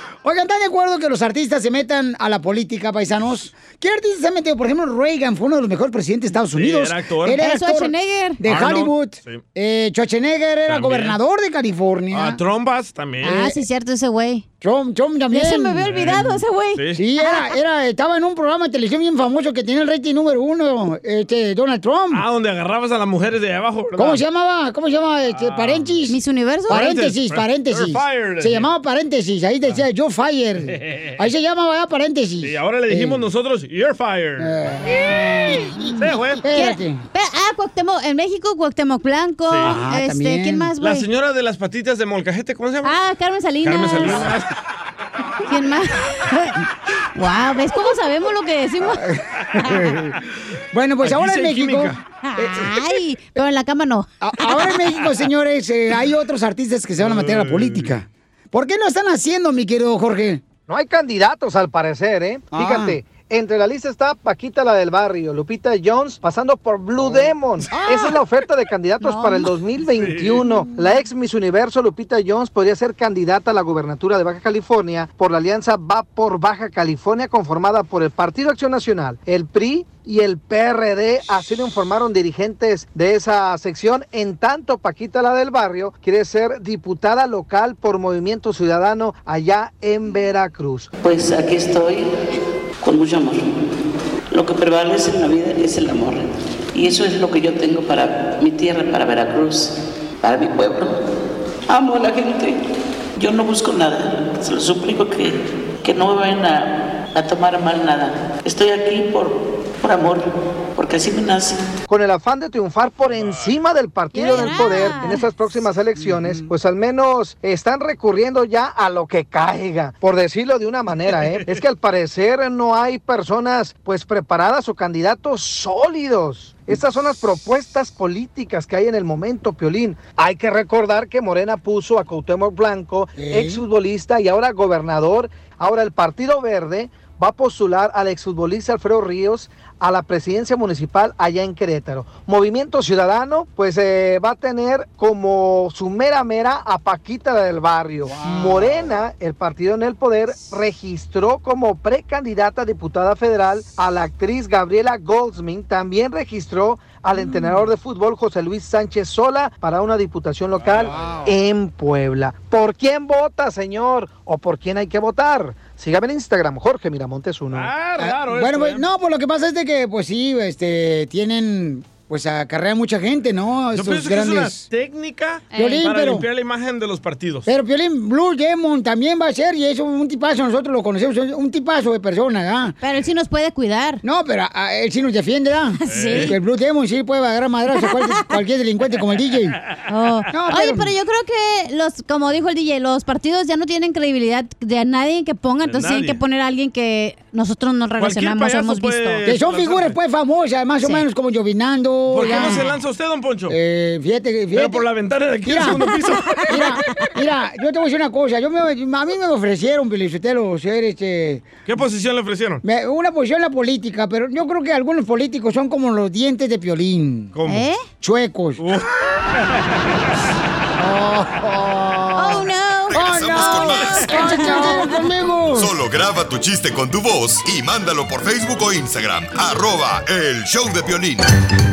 Oigan, ¿están de acuerdo que los artistas se metan a la política, paisanos? ¿Qué artista se ha metido? Por ejemplo, Reagan fue uno de los mejores presidentes de Estados Unidos. era actor. Él era El actor Schwarzenegger. De Arnold. Hollywood. Sí. Eh, Schwarzenegger era También. gobernador de California. A Ah, trombas también. Ah, sí, cierto, ese güey. Chom, Chom Eh, también. Ya se me había olvidado ese güey. Sí, era, era, estaba en un programa de televisión bien famoso que tenía el rating número uno, este, Donald Trump. Ah, donde agarrabas a las mujeres de abajo, ¿verdad? ¿Cómo se llamaba? ¿Cómo se llamaba? Este, Ah. Paréntesis. ¿Mis Universo? Paréntesis, paréntesis. They're fired. Se llamaba paréntesis, ahí decía yo fire. Ahí se llamaba ya, paréntesis. Y Ah. ahora le dijimos Eh, nosotros, you're fired. Se Ah, Cuauhtémoc, en México, Cuauhtémoc Blanco. Sí. Ah, este, ¿Quién más, La güey? señora de las patitas de molcajete, ¿cómo se llama? Ah, Carmen Salinas. Carmen Salinas. Ah, ¿Quién más? wow, ¿ves cómo sabemos lo que decimos? bueno, pues ahora en México. Ah. Ay, pero en la cama no. Ahora en México, señores, eh, hay otros artistas que se van a meter a la política. ¿Por qué no están haciendo, mi querido Jorge? No hay candidatos al parecer, ¿eh? Ah. Fíjate, entre la lista está Paquita la del barrio, Lupita Jones, pasando por Blue Demon. Esa es la oferta de candidatos para el 2021. La ex Miss Universo Lupita Jones podría ser candidata a la gubernatura de Baja California por la alianza Va por Baja California conformada por el Partido Acción Nacional, el PRI y el PRD, así lo informaron dirigentes de esa sección. En tanto, Paquita la del barrio quiere ser diputada local por Movimiento Ciudadano allá en Veracruz. Pues aquí estoy con mucho amor. Lo que prevalece en la vida es el amor. Y eso es lo que yo tengo para mi tierra, para Veracruz, para mi pueblo. Amo a la gente. Yo no busco nada. Se lo suplico que, que no me vayan a, a tomar a mal nada. Estoy aquí por, por amor, porque así me nace. Con el afán de triunfar por encima del partido del poder en estas próximas elecciones, pues al menos están recurriendo ya a lo que caiga, por decirlo de una manera, ¿eh? Es que al parecer no hay personas pues preparadas o candidatos sólidos. Estas son las propuestas políticas que hay en el momento, Piolín. Hay que recordar que Morena puso a Cuauhtémoc Blanco, ¿Eh? exfutbolista y ahora gobernador. Ahora el Partido Verde va a postular al exfutbolista Alfredo Ríos a la presidencia municipal allá en Querétaro. Movimiento Ciudadano, pues eh, va a tener como su mera mera a Paquita la del Barrio. Morena, el partido en el poder, registró como precandidata a diputada federal a la actriz Gabriela Goldsman. También registró al entrenador de fútbol José Luis Sánchez Sola para una diputación local en Puebla. ¿Por quién vota, señor? ¿O por quién hay que votar? Sígame en Instagram, Jorge Miramontes uno. Ah, bueno, ¿eh? pues, no, pues lo que pasa es de que, pues sí, este, tienen, pues acarrea mucha gente, ¿no? Yo Estos pienso grandes. Eh. que es una técnica Violín, para pero- limpiar la imagen de los partidos. Pero Piolín Blue Demon también va a ser, y es un tipazo, nosotros lo conocemos, es un tipazo de persona, ¿ah? Pero él sí nos puede cuidar. No, pero ah, él sí nos defiende, ¿ah? Sí. El Blue Demon sí puede agarrar madrazo a cualquier, cualquier delincuente como el DJ. No, Oh. Oye, pero yo creo que los, como dijo el DJ, los partidos ya no tienen credibilidad de a nadie que ponga, entonces tienen nadie. que poner a alguien que nosotros nos relacionamos, hemos visto. Que son figuras, pues, famosas, más o menos como Llovinando. ¿Por qué ya. no se lanza usted, don Poncho? Eh, fíjate, fíjate. Pero por la ventana de aquí, al segundo piso. Mira, mira, yo te voy a decir una cosa. Yo me- a mí me ofrecieron, Pelizotelo, ser este. ¿Qué posición le ofrecieron? me- una posición en la política, pero yo creo que algunos políticos son como los dientes de piolín. ¿Cómo? Uh. ¿Eh? Chuecos. Oh, no. Regresamos Oh, con más. ¡Ay, no, conmigo! Solo graba tu chiste con tu voz y mándalo por Facebook o Instagram. Arroba el show de violín.